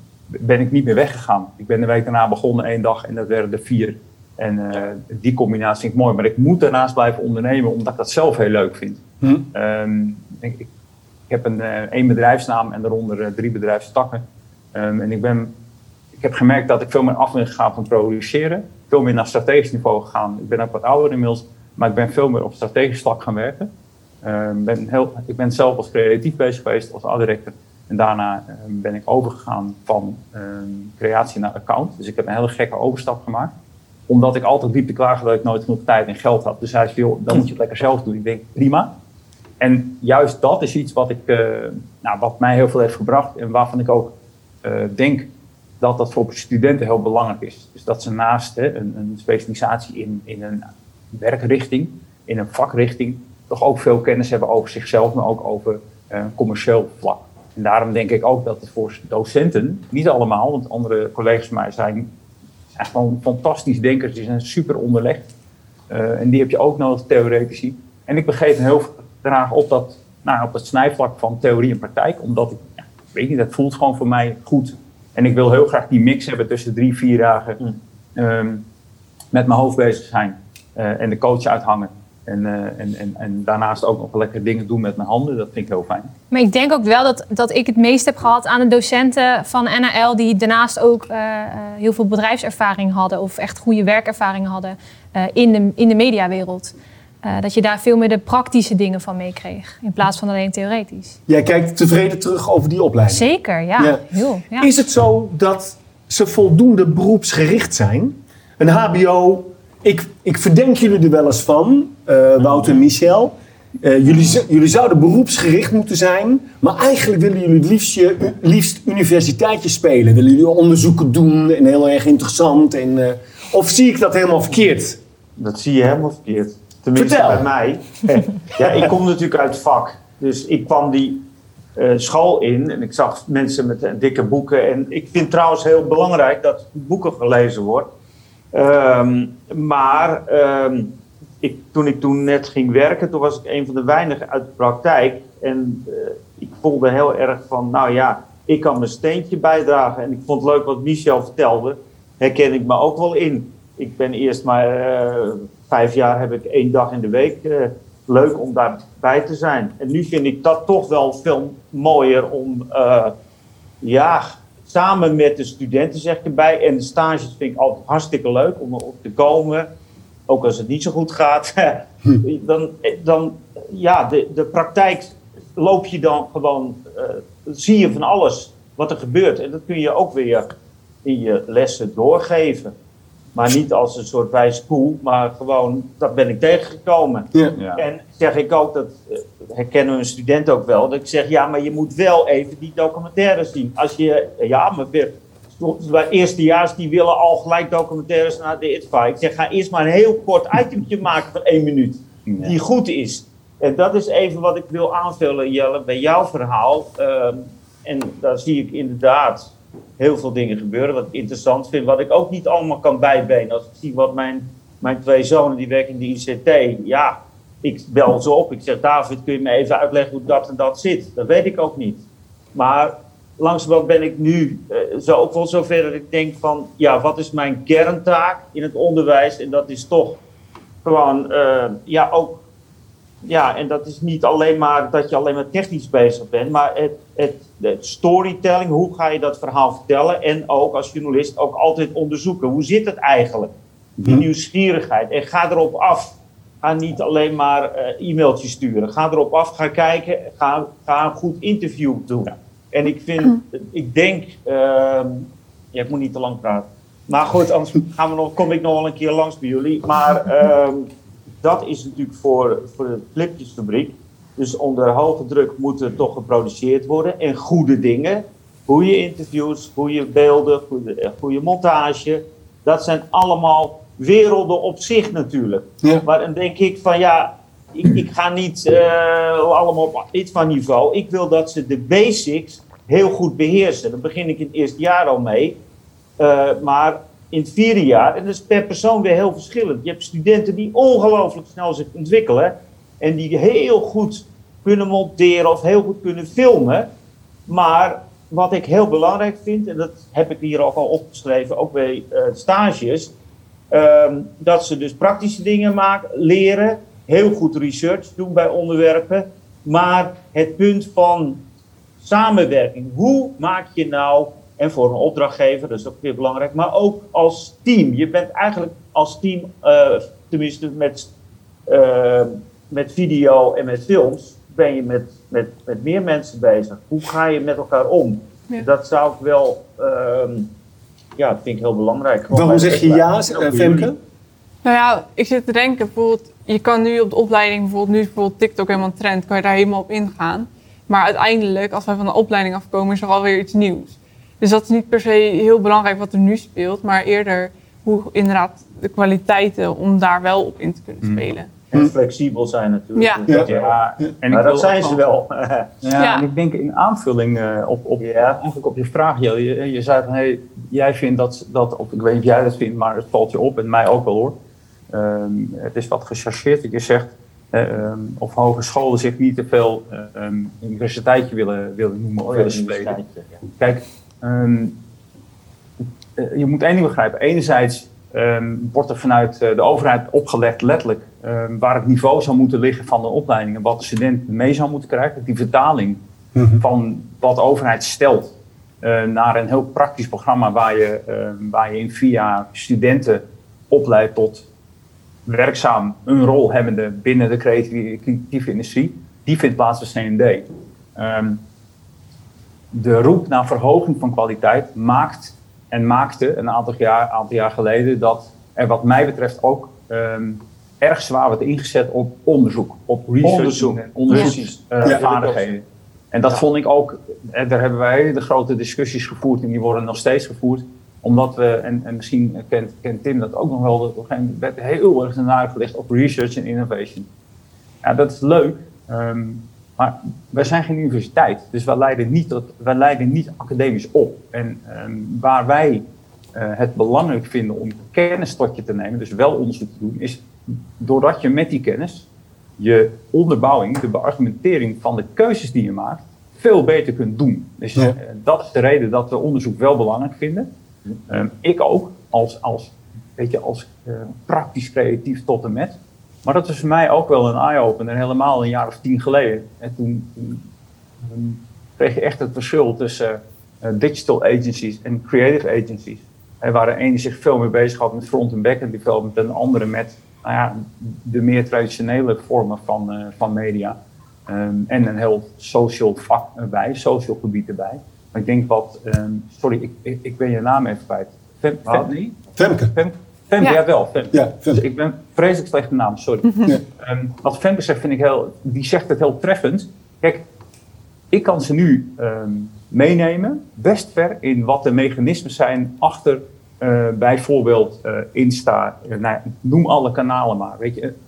ben ik niet meer weggegaan. Ik ben de week daarna begonnen één dag en dat werden er vier. En die combinatie vind ik mooi. Maar ik moet daarnaast blijven ondernemen, omdat ik dat zelf heel leuk vind. Hm? Ehm, ik, ik, ik heb een, eh, één bedrijfsnaam en daaronder eh, drie bedrijfstakken. Ehm, en ik, ben, ik heb gemerkt dat ik veel meer af ben gegaan van produceren. Veel meer naar strategisch niveau gegaan. Ik ben ook wat ouder inmiddels, maar ik ben veel meer op strategisch vlak gaan werken. Ehm, ben heel, ik ben zelf als creatief bezig geweest, als director. En daarna ehm, ben ik overgegaan van creatie naar account. Dus ik heb een hele gekke overstap gemaakt. Omdat ik altijd diep te klagen dat ik nooit genoeg tijd en geld had. Dus hij zei, joh, dan moet je het lekker zelf doen. Ik denk, prima. En juist dat is iets wat, ik, eh, nou, wat mij heel veel heeft gebracht. En waarvan ik ook eh, denk dat dat voor studenten heel belangrijk is. Dus dat ze naast hè, een, een specialisatie in, in een werkrichting, in een vakrichting, toch ook veel kennis hebben over zichzelf, maar ook over eh, commercieel vlak. En daarom denk ik ook dat het voor docenten, niet allemaal, want andere collega's van mij zijn, zijn gewoon fantastisch denkers, die zijn super onderlegd. En die heb je ook nodig, theoretici. En ik begeef me heel graag op dat, nou, op het snijvlak van theorie en praktijk, omdat ik, ja, ik weet niet, dat voelt gewoon voor mij goed. En ik wil heel graag die mix hebben tussen drie, vier dagen ehm, met mijn hoofd bezig zijn eh, en de coach uithangen. En, eh, en, en, en daarnaast ook nog lekker dingen doen met mijn handen. Dat vind ik heel fijn. Maar ik denk ook wel dat, dat ik het meest heb gehad aan de docenten van NAL... die daarnaast ook eh, eh, heel veel bedrijfservaring hadden... of echt goede werkervaring hadden eh, in, de, in de mediawereld. Eh, dat je daar veel meer de praktische dingen van meekreeg... in plaats van alleen theoretisch. Jij kijkt tevreden terug over die opleiding. Zeker, ja. Ja. Heel, ja. Is het zo dat ze voldoende beroepsgericht zijn? Een HBO, ik, ik verdenk jullie er wel eens van, eh, Wouter en Michel. Eh, jullie, jullie zouden beroepsgericht moeten zijn, maar eigenlijk willen jullie het liefst, je, liefst universiteitje spelen. Willen jullie onderzoeken doen en heel erg interessant. En, eh, of zie ik dat helemaal verkeerd? Dat zie je helemaal verkeerd. Tenminste Vertel. bij mij. ja, ik kom natuurlijk uit het vak. Dus ik kwam die eh, school in en ik zag mensen met eh, dikke boeken. En ik vind trouwens heel belangrijk dat boeken gelezen wordt. Ehm, maar ehm, ik, toen ik toen net ging werken, toen was ik een van de weinigen uit de praktijk. En eh, ik voelde heel erg van, nou ja, ik kan mijn steentje bijdragen. En ik vond het leuk wat Michel vertelde. Herken ik me ook wel in. Ik ben eerst maar vijf jaar heb ik één dag in de week. eh, leuk om daarbij te zijn. En nu vind ik dat toch wel veel mooier om, eh, ja, samen met de studenten zeg ik erbij. En de stages vind ik altijd hartstikke leuk om erop te komen. Ook als het niet zo goed gaat. dan, dan, ja, de, de praktijk loop je dan gewoon, eh, zie je van alles wat er gebeurt. En dat kun je ook weer in je lessen doorgeven. Maar niet als een soort wijze koe, maar gewoon, dat ben ik tegengekomen. Ja. En zeg ik ook, dat eh, herkennen we een student ook wel, dat ik zeg, ja, maar je moet wel even die documentaires zien. Als je, ja, maar weer, bij eerstejaars die willen al gelijk documentaires naar de ITVA. Ik zeg, ga eerst maar een heel kort itemtje maken van één minuut, die goed is. En dat is even wat ik wil aanvullen, Jelle, bij jouw verhaal. Ehm, en daar zie ik inderdaad heel veel dingen gebeuren, wat ik interessant vind. Wat ik ook niet allemaal kan bijbenen. Als ik zie wat mijn, mijn twee zonen, die werken in de ICT. Ja, ik bel ze op. Ik zeg, David, kun je me even uitleggen hoe dat en dat zit? Dat weet ik ook niet. Maar langzamerhand ben ik nu eh, zo ook wel zover dat ik denk van... Ja, wat is mijn kerntaak in het onderwijs? En dat is toch gewoon, eh, ja, ook... Ja, en dat is niet alleen maar dat je alleen maar technisch bezig bent, maar het, het, het storytelling, hoe ga je dat verhaal vertellen? En ook als journalist ook altijd onderzoeken, hoe zit het eigenlijk? Die nieuwsgierigheid. En ga erop af. Ga niet alleen maar eh, e-mailtjes sturen. Ga erop af, ga kijken, ga, ga een goed interview doen. En ik vind, ik denk, ehm, ja, ik moet niet te lang praten. Maar goed, anders gaan we nog, kom ik nog wel een keer langs bij jullie. Maar ehm, dat is natuurlijk voor, voor de flipjesfabriek. Dus onder hoge druk moet er toch geproduceerd worden. En goede dingen. Goede interviews, goede beelden, goede, eh, goede montage. Dat zijn allemaal werelden op zich natuurlijk. Maar dan denk ik van ja, ik, ik ga niet eh, allemaal op dit van niveau. Ik wil dat ze de basics heel goed beheersen. Daar begin ik in het eerste jaar al mee. Eh, maar in het vierde jaar, en dat is per persoon weer heel verschillend. Je hebt studenten die ongelooflijk snel zich ontwikkelen en die heel goed kunnen monteren of heel goed kunnen filmen. Maar wat ik heel belangrijk vind, en dat heb ik hier ook al opgeschreven, ook bij eh, stages, ehm, dat ze dus praktische dingen maken, leren, heel goed research doen bij onderwerpen, maar het punt van samenwerking. Hoe maak je nou, en voor een opdrachtgever, dat is ook weer belangrijk, maar ook als team. Je bent eigenlijk als team, eh, tenminste met, eh, met video en met films, ben je met, met, met meer mensen bezig. Hoe ga je met elkaar om? Ja. Dat zou ik wel, ehm, ja, dat vind ik heel belangrijk. Gewoon Waarom zeg je ja, eh, Femke? Nou ja, ik zit te denken, bijvoorbeeld, je kan nu op de opleiding, bijvoorbeeld nu is bijvoorbeeld TikTok helemaal een trend, kan je daar helemaal op ingaan. Maar uiteindelijk, als wij van de opleiding afkomen, is er alweer iets nieuws. Dus dat is niet per se heel belangrijk wat er nu speelt, maar eerder hoe inderdaad de kwaliteiten om daar wel op in te kunnen spelen. En flexibel zijn natuurlijk. Ja. En maar dat zijn ze wel-. Ja, Ja. en ik denk in aanvulling eh, op, op, eigenlijk op je vraag. Je, je zei van, hey, jij vindt dat, dat, of ik weet niet of jij dat vindt, maar het valt je op en mij ook wel hoor. Ehm, het is wat gechargeerd dat je zegt eh, ehm, of hogescholen zich niet te veel eh, ehm, universiteitje willen, willen noemen of Oh ja, willen spelen. Kijk, ehm, eh, je moet één ding begrijpen. Enerzijds ehm, wordt er vanuit eh, de overheid opgelegd, letterlijk, ehm, waar het niveau zou moeten liggen van de opleidingen, wat de student mee zou moeten krijgen. Die vertaling van wat de overheid stelt eh, naar een heel praktisch programma waar je, ehm, waar je in vier jaar studenten opleidt tot werkzaam een rol hebbende binnen de creatieve, industrie, die vindt plaats bij CND. Ehm, de roep naar verhoging van kwaliteit maakt en maakte een aantal jaar, aantal jaar geleden dat er wat mij betreft ook ehm, erg zwaar wordt ingezet op onderzoek, op research en onderzoek Precies. eh, Ja. En dat vond ik ook, eh, daar hebben wij de grote discussies gevoerd en die worden nog steeds gevoerd. Omdat we, en, en misschien kent, kent Tim dat ook nog wel, dat op een gegeven moment werd heel erg de nadruk gelegd op research en innovation. Ja, dat is leuk, ehm, maar wij zijn geen universiteit, dus wij leiden niet, tot, wij leiden niet academisch op. En ehm, waar wij eh, het belangrijk vinden om kennis tot je te nemen, dus wel onderzoek te doen, is doordat je met die kennis je onderbouwing, de beargumentering van de keuzes die je maakt, veel beter kunt doen. Dus eh, dat is de reden dat we onderzoek wel belangrijk vinden. Ehm, ik ook, als, als, weet je, als eh, praktisch creatief tot en met. Maar dat was voor mij ook wel een eye-opener, helemaal een jaar of tien geleden. En toen, toen, kreeg je echt het verschil tussen eh, digital agencies en creative agencies. En waar de ene zich veel meer bezig had met front- en back-end development en de andere met nou ja, de meer traditionele vormen van, eh, van media. Ehm, en een heel social vak erbij, social gebied erbij. Maar ik denk wat, ehm, sorry, ik, ik, ik ben je naam even kwijt. Fem, Fem, nee? Femke. Fem, Femke, Ja. wel. Femke. Ja, Femke. Dus ik ben vreselijk slecht met naam, sorry. Ehm, wat Femke zegt, vind ik heel, die zegt het heel treffend. Kijk, ik kan ze nu ehm, meenemen, best ver in wat de mechanismen zijn achter eh, bijvoorbeeld eh, Insta, eh, nou, ja, noem alle kanalen maar. Weet je.